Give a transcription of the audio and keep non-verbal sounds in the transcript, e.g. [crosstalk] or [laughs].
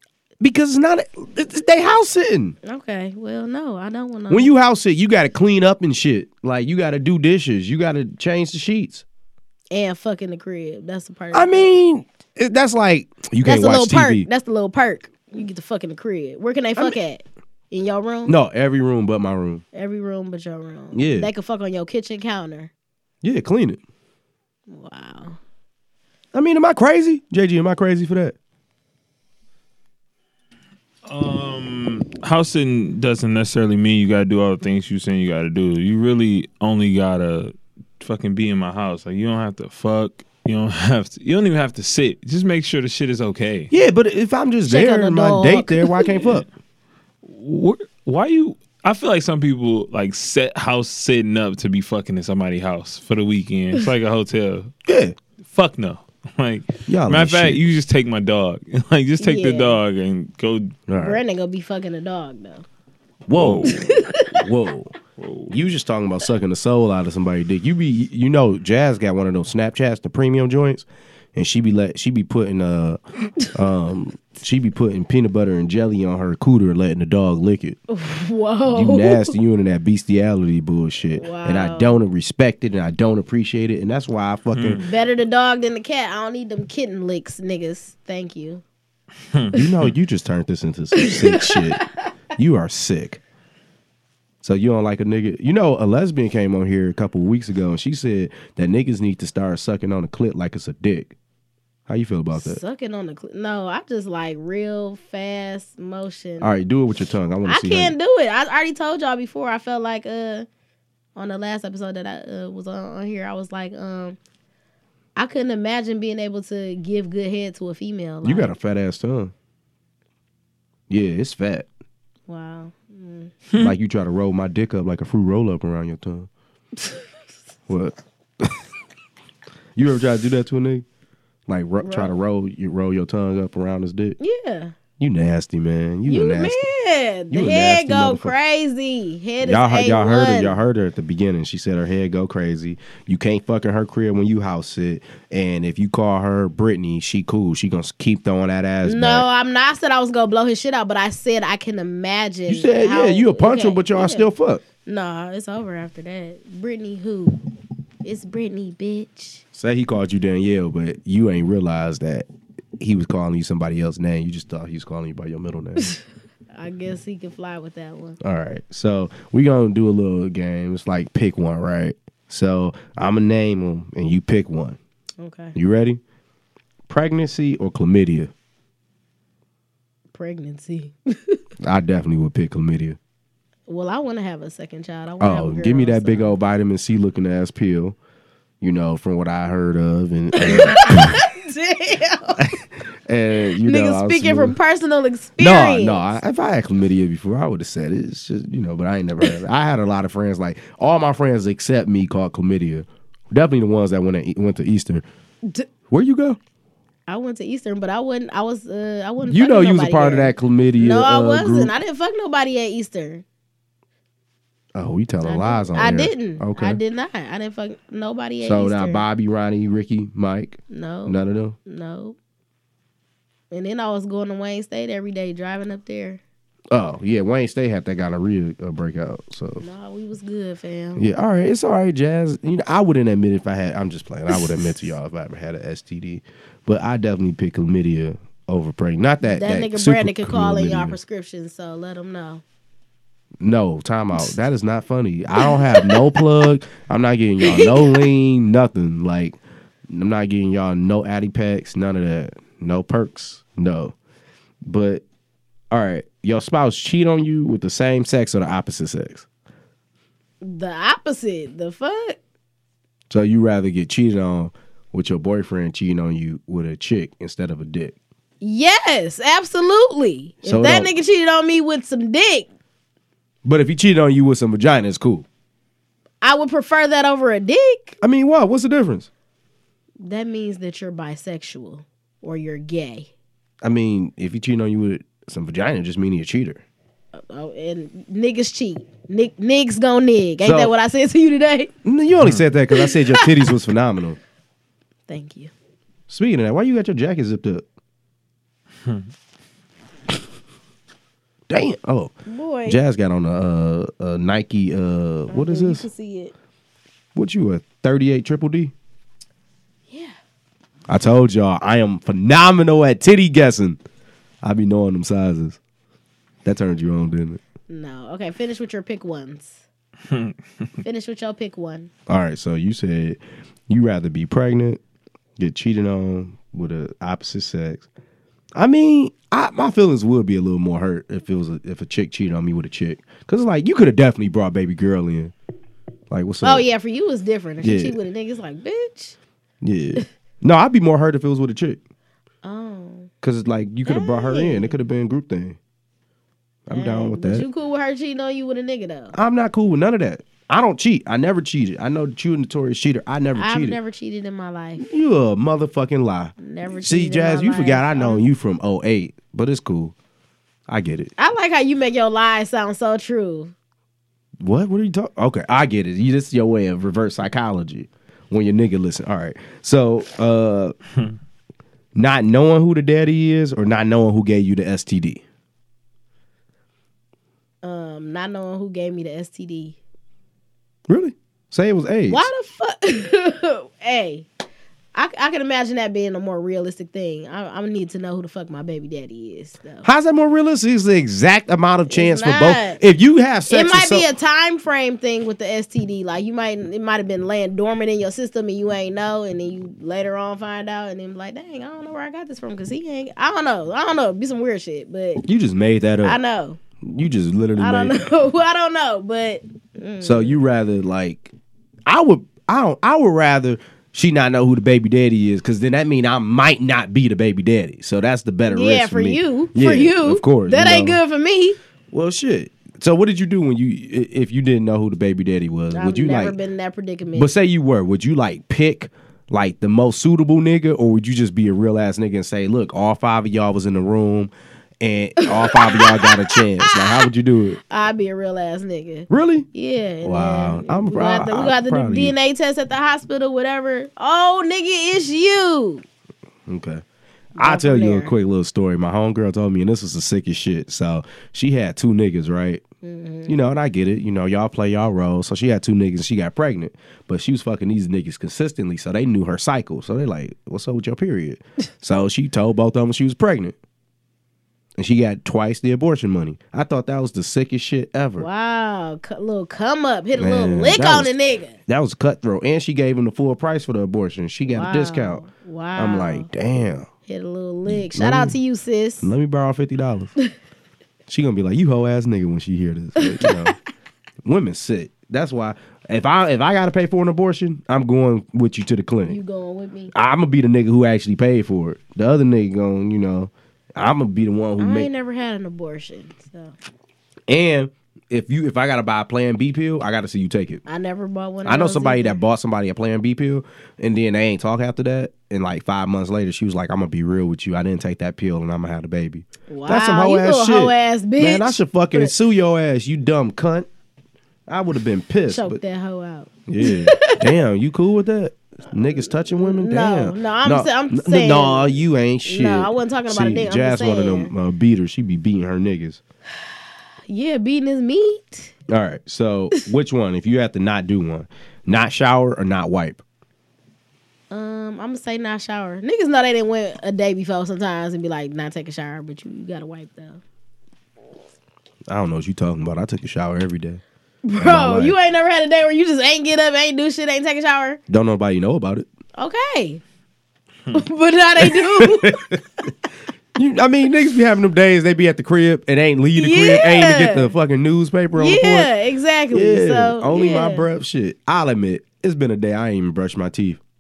Because it's not a, it's, they house sitting. Okay, well no, I don't want to. When you house it, you gotta clean up and shit. Like you gotta do dishes. You gotta change the sheets. and fucking the crib, that's the part. I mean, it, that's like you can't that's the watch little TV. perk. That's the little perk. You get to fucking the crib. Where can they fuck at? In your room? No, every room but my room. Every room but your room. Yeah. They could fuck on your kitchen counter. Yeah, clean it. Wow. I mean, am I crazy? JG, am I crazy for that? house sitting doesn't necessarily mean you gotta do all the things you saying you gotta do. You really only gotta fucking be in my house. Like you don't have to fuck. You don't [laughs] have to. You don't even have to sit. Just make sure the shit is okay. Yeah, but if I'm just Check there on the and my dog. date there, why I can't [laughs] fuck? Wh- Why you? I feel like some people like set house sitting up to be fucking in somebody's house for the weekend. It's like a hotel. [laughs] Yeah. Fuck no. [laughs] Like Y'all matter ain't of fact, shit. you just take my dog. [laughs] like just take the Yeah. dog and go. All right. Brandon gonna be fucking the dog though. Whoa. [laughs] Whoa. You just talking about sucking the soul out of somebody dick. You be you know Jazz got one of those Snapchats, the premium joints, and she be let she be putting uh um she be putting peanut butter and jelly on her cooter letting the dog lick it. Whoa. You nasty you into that bestiality bullshit. And I Wow. don't respect it and I don't appreciate it and that's why I fucking Better the dog than the cat. I don't need them kitten licks, niggas. Thank you. you know you just turned this into some [laughs] sick shit. You are sick. So you don't like a nigga. You know, a lesbian came on here a couple weeks ago and she said that niggas need to start sucking on the clit like it's a dick. How you feel about that? Sucking on the cl- no. I just like real fast motion. All right, do it with your tongue. I want I to see. how can't you- do it. I already told y'all before. I felt like uh on the last episode that I uh, was on, on here, I was like um I couldn't imagine being able to give good head to a female. you like, got a fat ass tongue. Yeah, it's fat. wow. Hmm. like you try to roll my dick up like a fruit roll up around your [laughs] tongue. what? [laughs] you ever try to do that to a nigga? Like ro- try to roll you roll your tongue up around his dick? Yeah, You nasty man. You, you a nasty. man. The You a head nasty go motherfucker. crazy. Head Y'all, is he- y'all heard her. A1. Y'all heard her at the beginning. She said her head go crazy. You can't fuck in her crib when you house sit. And if you call her Brittany, she cool. She gonna s- keep throwing that ass. No, back. I'm not. I said I was gonna blow his shit out, but I said I can imagine. you said how- yeah. You a punch him, Okay, but y'all yeah. still fuck. Nah, it's over after that. Brittany, who? It's Brittany, bitch. Say he called you Danielle, but you ain't realize that he was calling you somebody else's name. You just thought he was calling you by your middle [laughs] name. I guess he can fly with that one. All right, so we gonna do a little game. It's like pick one, right? So I'm gonna name them, and you pick one. Okay. You ready? Pregnancy or chlamydia? Pregnancy. I definitely would pick chlamydia. well, I want to have a second child. I want to have Oh, a girl, give me that big so- old vitamin C looking ass pill. You know, from what I heard of, and [laughs] and, [laughs] Damn. and you know, I Nigga was speaking from smooth. personal no, experience. no. I, if I had chlamydia before, I would have said it. It's just you know, but I ain't never. Had it. I had a lot of friends, like all my friends except me, called chlamydia. Definitely the ones that went to, E, went to Eastern. D- Where you go? I went to Eastern, but I wasn't. I was. Uh, I wasn't. You know, fucking you was a nobody part uh, there. of that chlamydia. No, I uh, wasn't. Group. I didn't fuck nobody at Eastern. Oh, you telling lies on I air. didn't. Okay. I did not. I didn't fuck nobody. At So now Easter. Bobby, Ronnie, Ricky, Mike, No. none of them. No. And then I was going to Wayne State every day, driving up there. Oh yeah, Wayne State had that gonorrhea uh, breakout. So No, we was good, fam. yeah, all right, it's all right, Jazz. You know, I wouldn't admit if I had. I'm just playing. I would admit to y'all if I ever had an STD, but I definitely pick chlamydia over pregnant. Not that that, That, nigga super Brandon could call in y'all chlamydia. prescription, so let him know. No, time out. That is not funny. I don't have no plug. I'm not getting y'all no lean, nothing. Like I'm not getting y'all no addy packs, none of that. No perks. No. But all right, your spouse cheat on you with the same sex or the opposite sex. The opposite. The fuck? So you rather get cheated on with your boyfriend cheating on you with a chick instead of a dick. Yes, absolutely. So if that don't- nigga cheated on me with some dick, But if he cheated on you with some vagina, it's cool. I would prefer that over a dick. I mean, why? What's the difference? That means that you're bisexual or you're gay. I mean, if he cheated on you with some vagina, just mean he a cheater. Oh, and niggas cheat. Nick, niggas gonna nig. Ain't So- that what I said to you today? No, You only said that because I said your titties was phenomenal. Thank you. Speaking of that, why you got your jacket zipped up? Damn. Oh, Boy. Jazz got on a, uh a Nike. Uh, what is You can this? see it. What you a thirty-eight triple D? Yeah. I told y'all I am phenomenal at titty guessing. I be knowing them sizes. That turned you on, didn't it? No. Okay, finish with your [laughs] pick ones. finish with your pick one. All right. So you said you rather be pregnant, get cheated on with a opposite sex. I mean, I, my feelings would be a little more hurt if it was a, if a chick cheated on me with a chick, because like you could have definitely brought baby girl in. Like what's up? oh yeah, for you it's different. If you Yeah. cheat with a nigga, it's like, bitch. yeah. No, I'd be more hurt if it was with a chick, Oh. because like you could have brought her in. It could have been a group thing. I'm down dang. with oh, But that. You cool with her cheating on you with a nigga though? I'm not cool with none of that. I don't cheat. I never cheated. I know that you a notorious cheater. I never I've cheated. never cheated in my life. You a motherfucking lie. Never See, cheated in Jazz, my you life. forgot I known you from 08, but it's cool. I get it. I like how you make your lies sound so true. What? What are you talking? Okay, I get it. You, this is your way of reverse psychology when your nigga listen. All right. So, uh [laughs] not knowing who the daddy is or not knowing who gave you the STD. Um, not knowing who gave me the STD. Really? Say it was AIDS. Why the fuck? [laughs] hey, I, I can imagine that being a more realistic thing. I, I'm gonna need to know who the fuck my baby daddy is though. How's that more realistic? It's the exact amount of chance for not. both. If you have sex it might with some- be a time frame thing with the STD. Like you might, it might have been laying dormant in your system and you ain't know, and then you later on find out, and then be like, dang, I don't know where I got this from because he ain't. I don't know. I don't know. It'd Be some weird shit, but you just made that up. I know. You just literally I made don't [laughs] know. I don't know. But So you Mm. rather like I would I don't I would rather she not know who the baby daddy is because then that mean I might not be the baby daddy. So that's the better yeah, risk for me. you, Yeah, for you, of course. that you ain't know. good for me. Well, shit. So what did you do when you i- if you didn't know who the baby daddy was? I've would you never like? been in that predicament. But say you were, would you like pick? Like the most suitable nigga, or would you just be a real ass nigga and say, "Look, all five of y'all was in the room, and all five of y'all got a chance." Like, how would you do it? I'd be a real ass nigga. Really? Yeah. and Wow. then I'm we prou- got the, we I'm got the proud of you. DNA test at the hospital, whatever. Oh, nigga, it's you. Okay. I'll from tell you a there. quick little story. My homegirl told me, and this was the sickest shit. So she had two niggas, right? Mm-hmm. You know, and I get it. You know, y'all play y'all roles. So she had two niggas and she got pregnant. But she was fucking these niggas consistently. So they knew her cycle. So they like, what's up with your [laughs] period? so she told both of them she was pregnant. And she got twice the abortion money. I thought that was the sickest shit ever. Wow, c- little come up, hit a little Man, lick that on the was- nigga. That was cutthroat. And she gave him the full price for the abortion. She got Wow. a discount. Wow, I'm like, damn. hit a little lick. Shout out to you, sis. let me borrow fifty [laughs] dollars. she gonna be like, you hoe ass nigga when she hear this. But, you [laughs] know, women sick. That's why if I if I gotta pay for an abortion, I'm going with you to the clinic. You going with me? I'm gonna be the nigga who actually paid for it. The other nigga going, you know, I'm gonna be the one who I make. ain't never had an abortion, so and if you if I gotta buy a Plan B pill, I gotta see you take it. I never bought one. Of I know those somebody [laughs] either. that bought somebody a Plan B pill, and then they ain't talk after that. And like five months later, she was like, "I'm gonna be real with you. I didn't take that pill, and I'm gonna have the baby." Wow, That's some hoe you ass little shit. hoe ass bitch. Man, I should fucking sue your ass, you dumb cunt. I would have been pissed. Choke but- that hoe out. [laughs] yeah. Damn, you cool with that? Niggas touching women? No, Damn. no, I'm sa- I'm n- saying- No, you ain't shit. I wasn't talking about a See, nigga, I'm just Jazz one of them uh, beaters. She be beating her niggas. Yeah, beating his meat. All right. [laughs] So which one? If you have to not do one, not shower or not wipe. Um, I'm gonna say not shower. Niggas know they didn't went a day before sometimes and be like, not take a shower, but you, you gotta wipe though. I don't know what you talking about. I took a shower every day. Bro, wife. you ain't never had a day where you just ain't get up, ain't do shit, ain't take a shower. Don't nobody know about it. Okay. Hmm. [laughs] but now they do. You, I mean, niggas be having them days. They be at the crib and ain't leave the crib, ain't to get the fucking newspaper on the porch. yeah, exactly. Yeah, so only my yeah. breath. Shit, I'll admit, it's been a day I ain't even brushed my teeth.